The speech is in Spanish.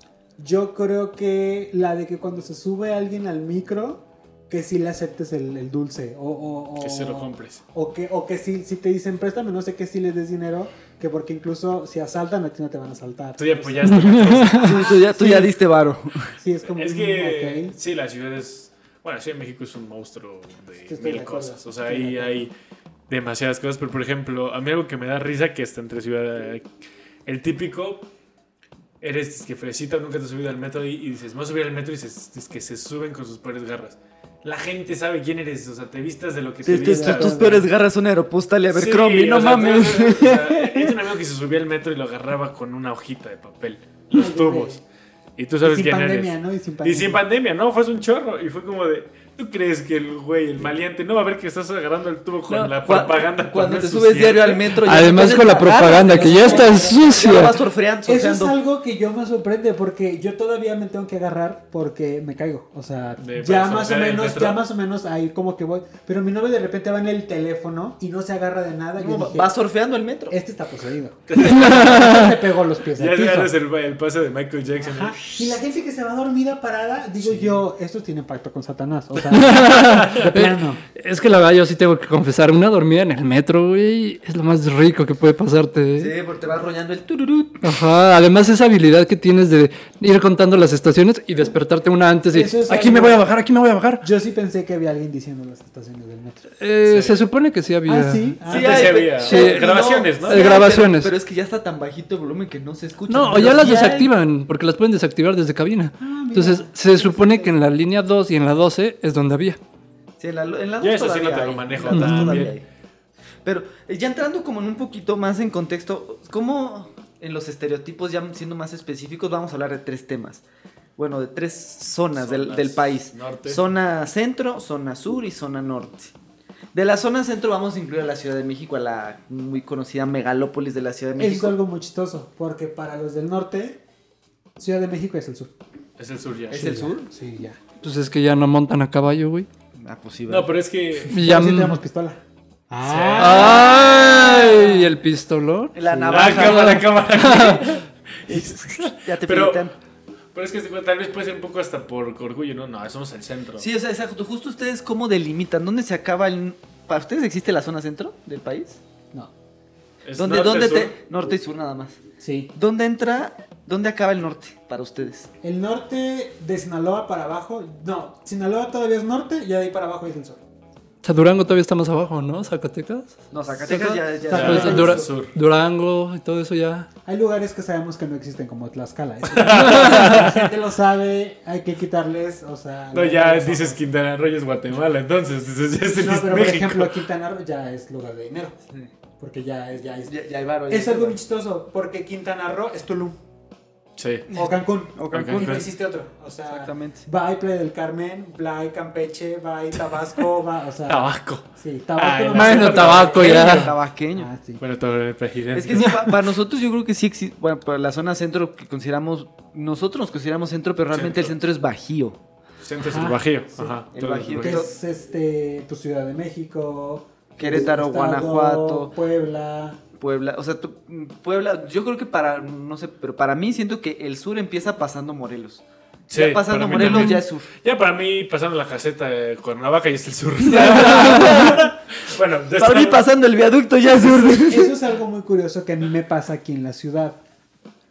Yo creo que la de que cuando se sube alguien al micro, que sí le aceptes el, el dulce. O, o- o- Que se lo compres. O que, o que sí, si te dicen préstame, no sé qué, si les des dinero, que porque incluso si asaltan, a ti no te van a asaltar. Tú pues ya apoyaste. la Sí, tú ya, tú ya diste varo. Sí, es como. cosa. es un, que ok. sí, la ciudad es. Bueno, la Ciudad de México es un monstruo de Estoy de mil acuerdo, cosas. O sea, estoy de ahí acuerdo. hay demasiadas cosas. Pero por ejemplo, a mí algo que me da risa que está entre ciudad. El típico. Eres que fresita, nunca te has subido al metro y, y dices, me voy a subir al metro y se- es que se suben con sus peores garras. La gente sabe quién eres, o sea, te vistas de lo que te Tus- tus- vistas. tus peores garras son Aeropostale, a ver, Sí, Crombie, no o sea, mames. tengo- o sea, Yo tenía un amigo que se subía al metro y lo agarraba con una hojita de papel. Los Ay, tubos. Y tú sabes Y sin quién pandemia, eres. ¿no? Y sin Y pandemia. sin pandemia, ¿no? Fue un chorro. Y fue como de. ¿Tú crees que el güey, el maleante, no va a ver que estás agarrando el tubo con No, la cua- propaganda? Cuando tan te subes sucia? diario al metro. ya Además no con la puedes parar, propaganda, que ya está Ya lo sucia. vas surfeando, Eso es surfeando. algo que yo me sorprende porque yo todavía me tengo que agarrar porque me caigo. O sea, De- ya para más o surfear en el menos, metro. ya más o menos ahí como que voy. Pero mi novio de repente va en el teléfono y no se agarra de nada. y yo No, dije, Va surfeando el metro. este está poseído. se pegó los pies al Ya piso. sabes el, el pase de Michael Jackson. Ajá. ¿no? Y la gente que se va dormida parada, digo yo, estos tienen pacto con Satanás. O sea, de plano. Es que la verdad yo sí tengo que confesar, una dormida en el metro, güey, es lo más rico que puede pasarte. ¿eh? Sí, porque te va arrollando el tururut. Ajá, además esa habilidad que tienes de ir contando las estaciones y despertarte una antes y Eso es aquí algo- me voy a bajar, aquí me voy a bajar. Yo sí pensé que había alguien diciendo las estaciones del metro. Eh, Se supone que sí había. Ah, sí. Ah, Sí, Antes hay, había. pe- eh, Sí, Eh, pero- grabaciones, ¿no? sí hay, Grabaciones. Pero, pero es que ya está tan bajito el volumen que no se escucha. No, o Pero ya las sí hay. desactivan, porque las pueden desactivar desde cabina. Ah, Entonces, se supone que en la línea 2 y en la 12 es donde había. Sí, en la, en la Ya dos eso sí no todavía te lo hay, manejo en la dos tan todavía bien. hay. Pero eh, ya entrando como en un poquito más en contexto, ¿cómo en los estereotipos, ya siendo más específicos, vamos a hablar de tres temas? Bueno, de tres zonas, del, Zonas del país. norte. Zona centro, zona sur y zona norte. De la zona centro vamos a incluir a la Ciudad de México, a la muy conocida megalópolis de la Ciudad de Eso pues, es México. algo muy chistoso, porque para los del norte, Ciudad de México es el sur. Es el sur ya. ¿Es el sur? Sí, ya. Entonces Pues es que ya no montan a caballo, güey. Ah, pues sí, No, ¿verdad? pero es que. Y Ya ya- sí Ah. tenemos pistola. Ah. ¡Ay! el pistolón. La Ah, navaja. cámara, cámara. ya te pero- pilotean. pero es que te cuento, tal vez puede ser un poco hasta por orgullo, ¿no? No, somos el centro. Sí, o sea, exacto. Justo ustedes cómo delimitan, ¿dónde se acaba el... ¿Para ustedes existe la zona centro del país? No. Es ¿Dónde, norte, dónde sur. te- Norte y sur nada más. Sí. ¿Dónde entra, dónde acaba el norte para ustedes? El norte de Sinaloa para abajo, no, Sinaloa todavía es norte y de ahí para abajo es el sur. O sea, Durango todavía está más abajo, ¿no? Zacatecas. No, Zacatecas ya... ya- Pero es Ah, Dura- el sur. Durango y todo eso ya. Hay lugares que sabemos que no existen como Tlaxcala. eso- La gente lo sabe, hay que quitarles, o sea... No, no- ya no- dices Quintana Roo es Guatemala, entonces dices, ya es No, pero por México. ejemplo Quintana Roo ya es lugar de dinero, porque ya es... Ya es, ya- ya hay varo, ya es hay algo varo. muy chistoso, porque Quintana Roo es Tulum. Sí. O Cancún. O Cancún. Y no existe otro. O sea, Exactamente. va y Playa del Carmen, va y Campeche, va y Tabasco, va, o sea... Tabaco. Sí, Tabasco. Ay, no no. sé. Bueno, tabaco Tabaqueño, ya. Tabaqueño. Ah, sí. Bueno, todo el presidente. Es que sí, pa- para nosotros yo creo que sí existe... Bueno, para la zona centro que consideramos... Nosotros nos consideramos centro, pero realmente el centro es bajío. Centro es Ajá. el Bajío. Sí, Ajá. el todo Bajío. que Pero- es este tu Ciudad de México, Querétaro, Estado, Guanajuato. Puebla. Puebla, o sea, tú- Puebla, yo creo que para, no sé, pero para mí siento que el sur empieza pasando Morelos. Sí, ya pasando para mí Morelos también. ya es sur. Ya para mí, pasando la caseta de Cuernavaca, ya es el sur. bueno, ya Para mí está. pasando el viaducto ya es sur. Eso es algo muy curioso que a mí me pasa aquí en la ciudad.